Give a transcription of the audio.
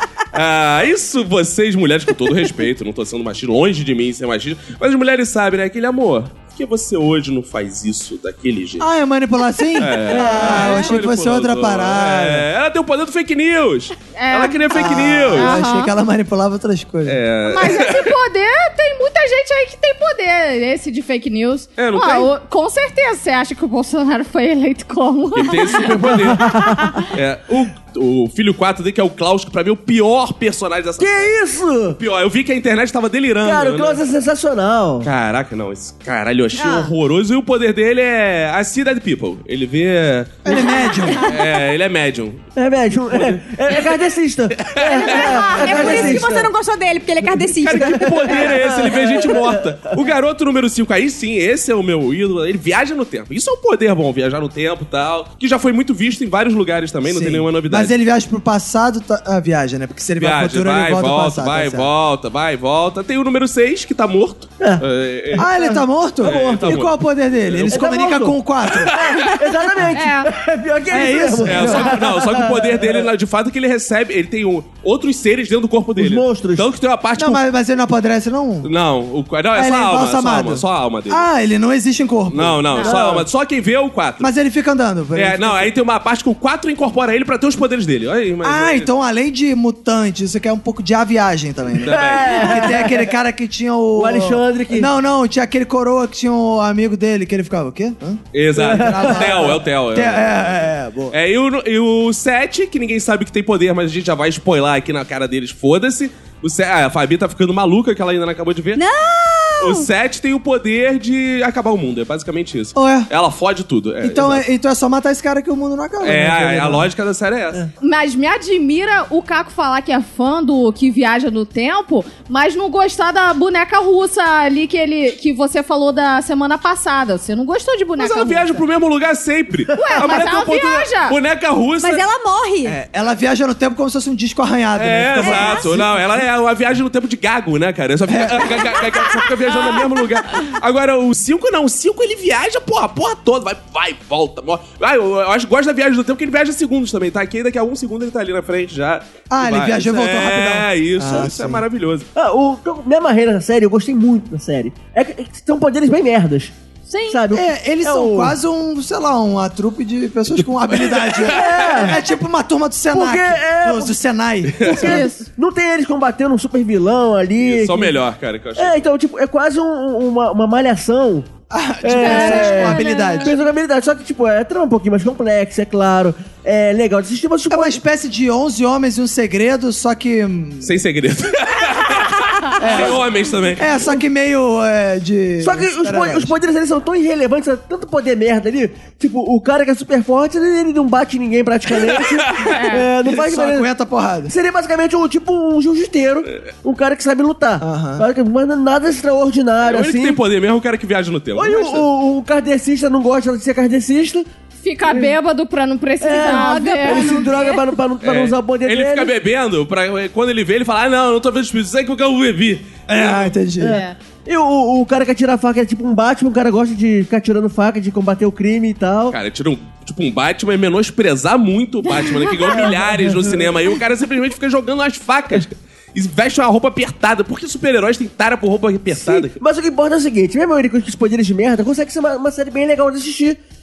Ah, isso vocês, mulheres, com todo respeito, não tô sendo machista, longe de mim ser machista, mas as mulheres sabem, né? Aquele amor, por que você hoje não faz isso daquele jeito? Ah, é manipular assim? Ah, eu achei que fosse outra É Manipulador. parada. Ah, É, ela tem o poder do fake news. Ela queria fake Eu news. achei que ela manipulava outras coisas. É, mas esse poder, tem muita gente aí que tem poder, esse de fake news. É, não Ó, tem? o- com certeza, você acha que o Bolsonaro foi eleito como? Ele tem esse superpoder. é, o, o filho 4 dele, que é o Klaus, que pra mim é o pior personagem dessa Que isso? Pior, eu vi que a internet tava delirando. Cara, o né? Klaus é sensacional. Caraca, não, esse caralho, eu achei horroroso. E o poder dele é a See Dead People. Ele vê. Ele é médium. É, ele é médium. É médium. É, é, é kardecista. É, é, é É por isso que kardecista. você não gostou dele, porque ele é kardecista. Cara, que poder é esse? Ele vê gente morta. O garoto número 5 aí, sim, esse é o meu ídolo. Ele viaja no tempo. Isso é um poder bom, viajar no tempo e tal. Que já foi muito visto em vários lugares também, não Sim. tem nenhuma novidade. Mas ele viaja pro passado, tá, a viagem, né? Porque se ele vai pro Viaja, futuro, vai, ele volta, volta, pro passado. vai, tá certo. volta, vai, volta. Tem o número 6, que tá morto. É, é, Ah, ele tá morto? É, ele tá e morto. qual é o poder dele? Ele se tá comunica morto. com o 4. Exatamente. É. pior que É isso? mesmo. É, só que, não, só que o poder dele, lá, de fato, é que ele recebe. Ele tem um- outros seres dentro do corpo dele. monstros. Tanto que tem uma parte. Não, com- mas, mas ele não apodrece, não? Não, o, não, Ah, é ele só é a alma. Só a embalsamado. alma, só a alma dele. Ah, ele não existe em corpo. Não, não, só a alma. Só quem vê é o 4. Mas ele fica andando. por É, aí. não, aí tem uma parte que o 4 incorpora ele pra ter os poderes dele. Olha aí, mas. é. Ah, então além de mutante, você quer um pouco de a viagem também, é, né? Também. Porque tem aquele cara que tinha o. O Alexandre que- Não, não, tinha aquele coroa que tinha um amigo dele, que ele ficava, o quê? Hã? Exato. O Theo, é o Theo. Tem- é. É, é, é, boa. É, e o, e o 7, que ninguém sabe que tem poder, mas a gente já vai spoiler aqui na cara deles, foda-se. O se- ah, a Fabi tá ficando maluca, que ela ainda não acabou de ver. Não! O 7 tem o poder de acabar o mundo, é basicamente isso. Ué. Ela fode tudo. É, então, exato. é, então é só matar esse cara que o mundo não acaba. É, né? a, a lógica da série é essa. Mas me admira o Caco falar que é fã do que viaja no tempo, mas não gostar da boneca russa ali que ele que você falou da semana passada. Você não gostou de boneca Mas ela russa. viaja pro mesmo lugar sempre. Ué, mas ela viaja. Boneca russa. Mas ela morre. É, ela viaja no tempo como se fosse um disco arranhado. É, né? exato. Não, ela é uma viagem no tempo de gago, né, cara? Só fica, só fica viajando no mesmo lugar. Agora, o 5 não. O 5 ele viaja, porra, a porra toda. Vai, vai, volta. morre. Vai, eu, eu acho que gosto da viagem do tempo, que ele viaja segundos também, tá? Que daqui a alguns segundos ele tá ali na frente já. Ah, E ele vai. viajou e Isso voltou é, rapidão. É, isso. Ah, isso é sim. maravilhoso. Ah, o, minha barreira na série, eu gostei muito da série. É que, é que são poderes bem merdas. Sim. Sabe? É, eles É são o- quase um, sei lá, uma trupe de pessoas com habilidade. é. tipo uma turma do Senac. Porque é- do, do Senai. Porque Isso. não tem eles combatendo um super vilão ali. Isso é o que- melhor, cara, que eu achei. É, então, tipo, é quase um- uma, uma malhação. Ah, de É. pessoas com habilidade. Pessoa com habilidade. Só que, tipo, é a trama um pouquinho mais complexa, é claro. É legal de assistir, mas, tipo, É uma espécie de 11 homens e um segredo, só que. hum, Sem segredo. Tem homens também. É, só que meio é, de. Só que os, po- super-heróis. os poderes ali são tão irrelevantes, é tanto poder merda ali. Tipo, o cara que é super forte, ele, ele não bate em ninguém praticamente. É, não faz Só diferença. aguenta a porrada. Seria basicamente um, tipo um jiu-jiteiro, um cara que sabe lutar. Aham. Claro que- Mas nada O extraordinário, único que assim. tem poder mesmo é o cara que viaja no tempo. Olha, o, o, o kardecista não gosta de ser kardecista. Fica bêbado pra não precisar É, ele ver. se droga pra, não- pra, não- pra não usar o poder É. ele dele. fica bebendo, pra, quando ele vê, ele fala: Ah, não, eu não tô vendo espírito, sei que eu bebi. Ah, entendi. É. E o, o cara que atira a faca é tipo um Batman, o cara gosta de ficar tirando faca, de combater o crime e tal. Cara, tira um, tipo um Batman e menosprezar muito o Batman, né? Que ganhou milhares no cinema. E o cara simplesmente fica jogando as facas e veste uma roupa apertada. Por que super-heróis têm tara por roupa apertada? Mas o que importa é o seguinte: mesmo ele com os poderes de merda, consegue ser uma, uma série bem legal de assistir.